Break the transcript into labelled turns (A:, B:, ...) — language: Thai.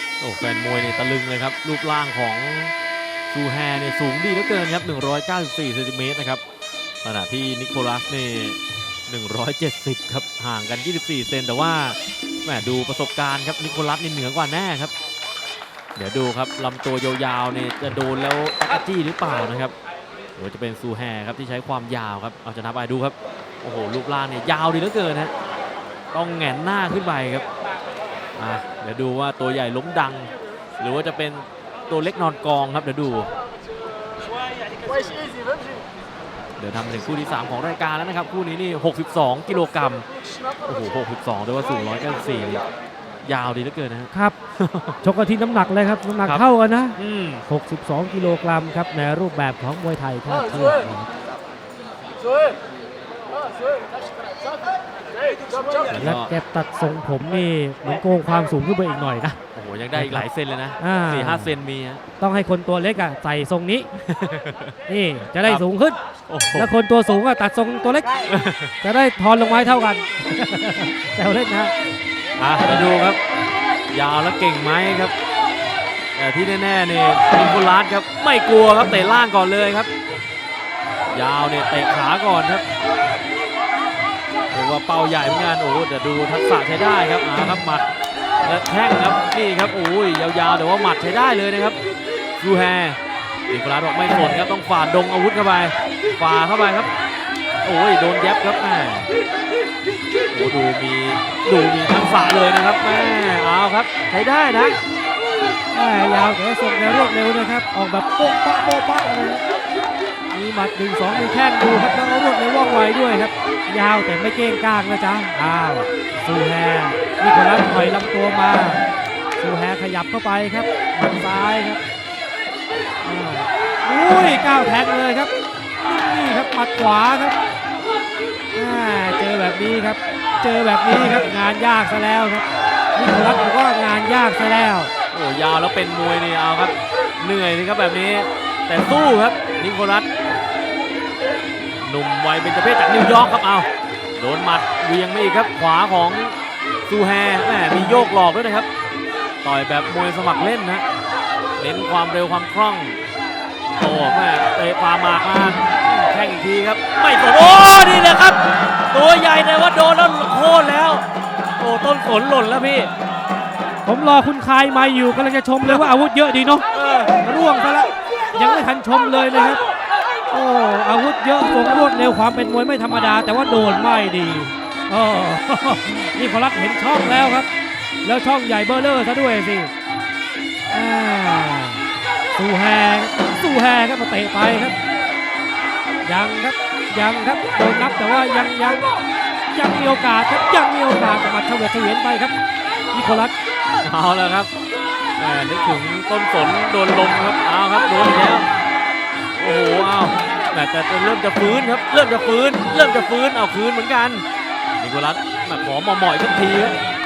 A: โอ้แฟนมวยเนี่ยตะลึงเลยครับ รูปร่างของซูแฮเนี่ยสูงดีเหลือเกินครับ 194เซนติเมตรนะครับขณะที่นิโคลัสเนี่ย 170 ครับ ห่างกัน 24 เซนแต่ว่าแหมดูประสบการณ์ครับนิโคลัสนี่เหนือกว่าแน่ครับ เดี๋ยวดูครับลำตัวยาวๆเนี่ยจะโดนแล้วตะจี้หรือเปล่านะครับหรือจะเป็นซูแฮครับที่ใช้ความยาวครับเอาชนะไปดูครับโอ้โหรูปร่างเนี่ยยาวดีเหลือเกินฮะต้องแหงนหน้าขึ้นไปครับอะเดี๋ยวดูว่าตัวใหญ่ล้มดัง หรือว่าจะเป็นตัวเล็กนอนกองครับเดี๋ยวดู เดี๋ยวทำถึงคู่ที่ 3 ของรายการแล้วนะครับ คู่นี้นี่ 62 กิโลกรัมโอ้โห 62แต่ว่าสูง194นี่ยาวดีเหลือเกินนะฮะ
B: ครับ ชกกันที่น้ำหนักเลยครับ น้ำหนัก
A: ครับ
B: เท่ากันนะ
A: อืม
B: 62 กิโลกรัมครับ ในรูปแบบของมวยไทยท่าเชือกนะครับ และแกตัดทรงผมนี่เหมือนโกงความสูงขึ้นไปอีกหน่อยนะ
A: โอ้โห ยังได้อีกหลายเซนเลยนะ
B: อ่า
A: สี่ห้าเซนมีฮะ
B: ต้องให้คนตัวเล็กอะใส่ทรงนี้ นี่จะได้
A: ครับ
B: สูงขึ้น
A: โอ้โห
B: แล้วคนตัวสูงอะตัดทรงตัวเล็ก จะได้ทอนลงไม้เท่ากัน แซวเล่นนะ
A: อะเดี๋ยวดูครับ ยาวแล้วเก่งไหมครับแต่ที่แน่ๆเนี่ยนิโคลัสครับไม่กลัวครับเตะล่างก่อนเลยครับ ยาวเนี่ยเตะขาก่อนครับเรียกว่าเป้าใหญ่เหมือนกันโอ้โหเดี๋ยวดูทักษะใช้ได้ครับอ่าครับหมัด และแข้งครับนี่ครับโอ้ยยาวๆแต่ว่าหมัดใช้ได้เลยนะครับยูแฮนิโคลัสบอกไม่สนครับต้องฝ่าดงอาวุธเข้าไปฝ่าเข้าไปครับ โอ้ยโดนแย็บครับแม่โอ้ดูมีดูมีทักษะเลยนะครับแม่เอาครับใช้ได้นะ
B: แม่ยาวแต่ว่งแนวรวดเร็วนะครับ ออกแบบโป๊ะปะโป๊ะปะเลยมีหมัดหนึ่งสองมีแข้งดูครับแล้วรวดเร็วว่องไวด้วยครับ ยาวแต่ไม่เก้งก้างนะจ๊ะอ้าวซูแฮ นี่คนรับถอยลำตัวมาซูแฮขยับเข้าไปครับหมัดซ้ายครับอุ้ยก้าวแทงเลยครับ นี่ครับหมัดขวาครับอ่าเจอแบบนี้ครับ เจอแบบนี้ครับงานยากซะแล้วครับนี่คนรับบอกว่างานยากซะแล้ว
A: โอ้ยาวแล้วเป็นมวยนี่เอาครับ เหนื่อยสิครับแบบนี้ แต่สู้ครับนิโคลัสหนุ่มวัยเป็นเภทจากนิวยอร์กครับเอาโดนหมัดเวียงไม่อีกครับขวาของ ซูแฮแหมมีโยกหลอกด้วยนะครับ ต่อยแบบมวยสมัครเล่นนะเน้นความเร็วความคล่องโอ้แม่เตะปาหมากมาแข่งอีกทีครับ ไม่สนโอ้นี่เลยครับ ตัวใหญ่แต่ว่าโดนแล้วโค่นแล้ว โอ้ต้นสนหล่นแล้วพี่
B: ผมรอคุณคายมาอยู่กำลังจะชมเลยว่าอาวุธเยอะดีเนาะ
A: เออ
B: ร่วงซะแล้วยังไม่ทันชมเลยนะครับโอ้อาวุธเยอะทรงรวดเร็วความเป็นมวยไม่ธรรมดา แต่ว่าโดนไม่ดี โอ้นี่พอรักเห็นช่องแล้วครับ แล้วช่องใหญ่เบอร์เลอร์ซะด้วยสิสู้แฮสู้แฮครับมาเตะไปครับ ยังครับยังครับโดนนับแต่ว่ายังยังยังมีโอกาสครับยังมีโอกาสแต่มาเฉวียนเฉวียนไปครับนิโคลัส
A: เอาแล้วครับนึกถึงต้นสนโดนลมครับเอาครับโดนแล้วโอ้โหเอาแหมแต่เริ่มจะฟื้นครับ เริ่มจะฟื้น เริ่มจะฟื้นเอาคืนเหมือนกัน นิโคลัสแหมขอมอหมอยสักทีครับ